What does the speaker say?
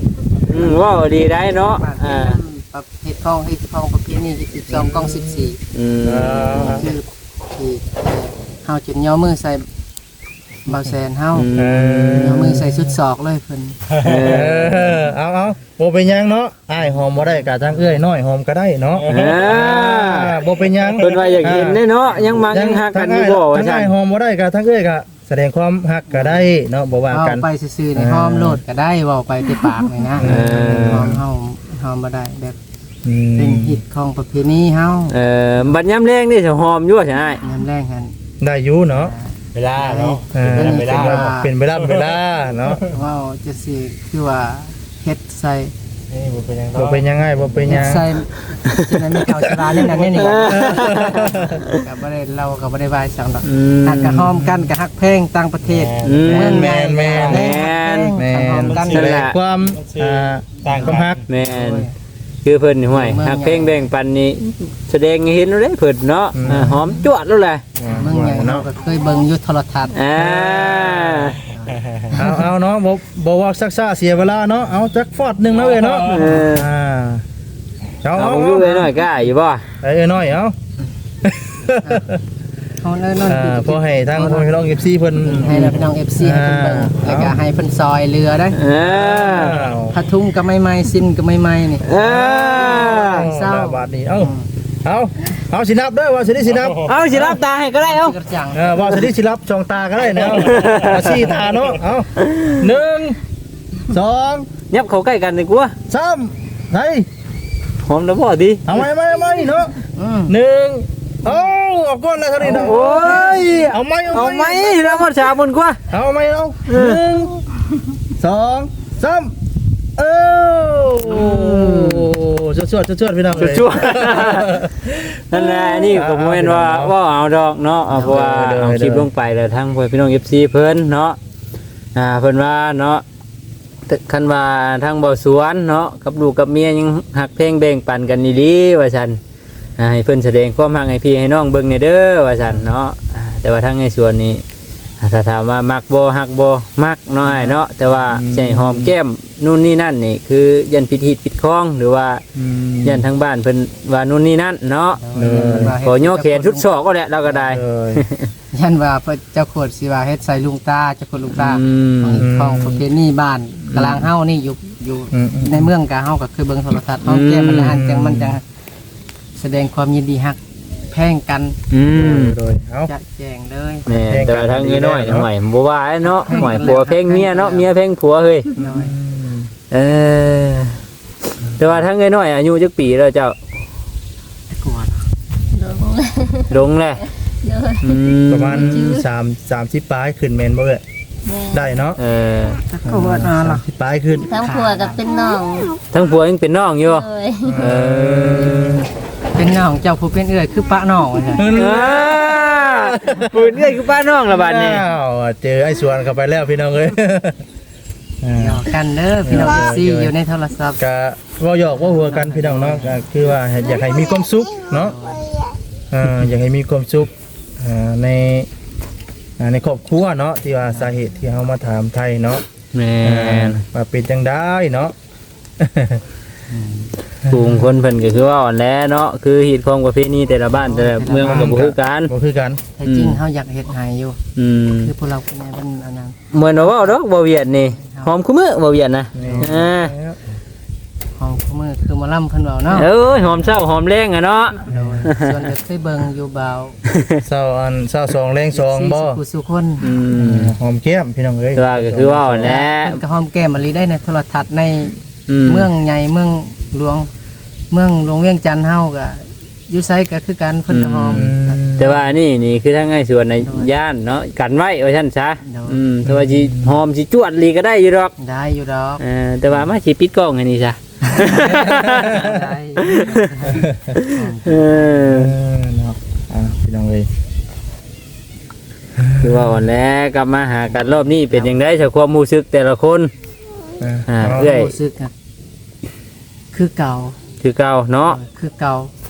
อืมเว้าดีได้เนาะบ้านอ่าประเภทคล้องหิดคล้องประเภทนี้12กล้อง14อืมอ่าคือที่เฮาจุดย่อมือใส่เบาแสนเฮาอืเอามมือใส่ชุดศอกเลยเพิ่นเอเอออเอาเอาบ่เป็นหยังเนาะอ้ายหอมบ่ได้กะทางเอื้อยน้อยหอมก็ได้เนาะอ่าอ่าบ่เป็นหยังเพิ่นว่าอยากเห็นแน่เนาะยังมักยังฮักกันอยู่บ่ว่าทางซั่นอ้ายหอมบ่ได้กะทางเอื้อยกะ แสดงความฮักก็ได้เนาะบ่ว่าเอากัน ไปซื่อๆในหอมโลดก็ได้เว้าไปที่ปากนี่นะเออหอมเฮาหอมบ่ได้แบบอืมเป็นฮิตของประเพณีเฮาเออบัดยามแรงนี่สิหอมอยู่ใช่ไหมยามแรงกันได้อยู่เนาะเวลาเนาะอ่าเป็นเวลาเป็นเวลาเป็นเวลาเนาะ เว้าจะสิคือว่าเฮ็ดใส่ นี่บ่เป็นหยังบ่เป็นยังไงบ่เป็นหเฮ็ยัดงใส่ฉะนั้นมีเก่าชรานี่นั่นนี่นี่ก็บ่ได้เราก็บ่ได้วายสังดอกอืมหักกะหอมกันกะฮักเพลงต่างประเทศอืมเมืองใหญ่แม่นแม่นแม่หอมนกันแสดงความอ่าต่างความฮักแม่น คือเพิ่นนี่ห่วยฮักเพลงแบ่งปันนี่แสดงให้เห็นแล้วเด้เพิ่นเนาะอ่าหอมจวดแล้วแหละเมืองใหญ่เราก็เคยเบิ่งอยู่โทรทัศน์อ่าเอาเอาเนาะบ่บ่ว่าซักซ่าเสียเวลาเนาะเอาจักฟอดหนึงเนาะเอ้ยเนาะเอออ่าเอาเอาเอาผมอยู่ไว้หน่อยกล้าอยู่บ่ไอ้เอ้ยน้อยเอา เฮาเนิ่นนอ่าพอให้ทางพ่อพี่น้อง FC เพิ่นให้แล้วพี่น้อง FC ให้เพิ่นเบิ่งอ่าแล้วก็ให้เพิ่นซอยเรือได้เออผ้าทุ่งก็ไม่ไหม้สิ้นก็ไม่ไหม้นี่เออเศร้า บาทนี้เอ้าเอาเอาสินับเด้อว่าสิได้สินับเอาสิรับตาให้ก็ได้เอ้า กระจัง เออว่าสิได้สิรับช่องตาก็ได้นะเอาเอาสี่ตาเนาะเอาหนึ่งสองยับเข้าใกล้กันดีกว่าสามไหนหอมแล้วบ่ดีเอาไหมไหมไหมเนาะอืม หนึ่ง เอาเอาก้อนแล้วเท่านี้นะโอ้ยเอาไหมเอาไหมแล้วบ่ชาบนกว่า เอาไหมเอาหนึ่งสองสามเออชวดชวดชวดชวดพี่น้องเลย ชั่วๆ นั่นแหละนี่ก็บ่แม่นว่าว่าเอาดอกเนาะเอาเพราะว่าเอาคลิปลงไปแล้วทั้งพี่น้อง FC เพิ่นเนาะอ่าเพิ่นว่าเนาะคันว่าทางบ่สวนเนาะกับลูกกับเมียยังหักเพลงแบ่งปันกันดีๆว่าซั่น อ่าให้เพิ่นแสดงความรักให้พี่ให้น้องเบิ่งแหน่เด้อว่าซั่นเนาะอ่าแต่ว่าทางในสวนนี้อ่าถ้าถามว่ามักบ่ฮักบ่มักน้อยเนาะแต่ว่าใช่หอมแก้มนู่นนี่นั่นนี่คือยันผิดหิดผิดคล้องหรือว่าอืมยันทั้งบ้านเพิ่นว่านู่นนี่นั่นเนาะเออขอโยกแขนชุดศอกก็แหละเราก็ได้ เลยยันว่าเพิ่นเจ้าโคตรสิว่าเฮ็ดใส่ลุงตาเจ้าโคตรลุงตาอืม ของของประเพณีบ้านกลางเฮานี่อยู่อยู่อืมอืม ในเมืองกะเฮาก็คือเบิ่งโทรทัศน์เฮาแก้มันละอันจังมันจัง แสดงความยินดีฮัก แพ่งกันอืมเลยเอาจะแจ้งเลยแม่แต่ว่าทางนี้น้อยหน่อยบ่ว่าเนาะหน่อยผัวเพลงเมียเนาะเมียเพลงผัวเฮ้ยน้อยเออแต่ว่าทางนี้น้อยอายุจักปีแล้วเจ้ากลัวลงแหละอืมประมาณสามสามสิบปลายขึ้นเมนบ่เอ้ยได้เนาะเออกลัวน่ารักสิบปลายขึ้นทั้งผัวกับเป็นน้องทั้งผัวยังเป็นน้องอยู่เลยเออ เป็นน้องเจ้าผู้เป็นเอื้อยคือปะน้องว่าซั่นอ่าปืนเอ้ยคือป้าน้องละบาดนี้อ้าวเจอไอ้สวนเข้าไปแล้วพี่น้องเอ้ยอ่าหยอกกันเด้อพี่น้องเออ FC อยู่ในโทรศัพท์กะว่าหยอกว่าหัวกันพี่น้องเนาะก็คือว่าอยากให้มีความสุขเนาะอ่าอยากให้มีความสุขอ่าในอ่าในครอบครัวเนาะที่ว่าสาเหตุที่เฮามาถามไทยเนาะแม่นว่าเป็นจังได้เนาะ กลุ่มคนเพิ่นก็คือว่าอ่อนแลเนาะคือฮีตของประเพณีแต่ละบ้านแต่ละเมืองมันก็บ่คือกันบ่คือกันแต่จริงเฮาอยากเฮ็ดให้อยู่อืมคือพวกเราเป็นไงเป็นอันนั้นเหมือนว่าเว้าดอกบ่เวียดนี่หอมคุมื้อบ่เวียดนะอ่าของคู่มือคือหมาล่ำเพิ่นเว้าเนาะเอ้ยหอมเช้าหอมแรงอะเนาะส่วนเด็กเคยเบิ่งอยู่บ่าวเศร้าอันเศร้าสองแรงสองบ่สุขุสุคนอืมหอมแก้มพี่น้องเอ้ยแต่ว่าก็คือว่าอ่อนแลเพิ่นก็หอมแก้มมะลิได้ในโทรทัศน์ใน อืเมืองใหญ่เมืองหลวง เมืองหลวงเวียงจันทน์เฮาก็อยู่ไสก็คือกันเพิ่นก็หอม แต่ว่านี่นี่คือทั้งไอ้ส่วนในย่านเนาะกันไว้ว่าซั่นซะโดย อืมแต่ว่าสิหอมสิจวดลีก็ได้อยู่ดอกได้อยู่ดอกเออแต่ว่ามาสิปิดกล้องอันนี้ซะได้เออเออเนาะอ่าพี่น้องเอ้ยคือว่าอ่อนแลกลับมาหากันรอบนี้เป็นจังได๋จากความรู้สึกแต่ละคน อ่าเอาเอื้อย รู้สึกอะ คือเก่าคือเก่าเนาะคือเก่า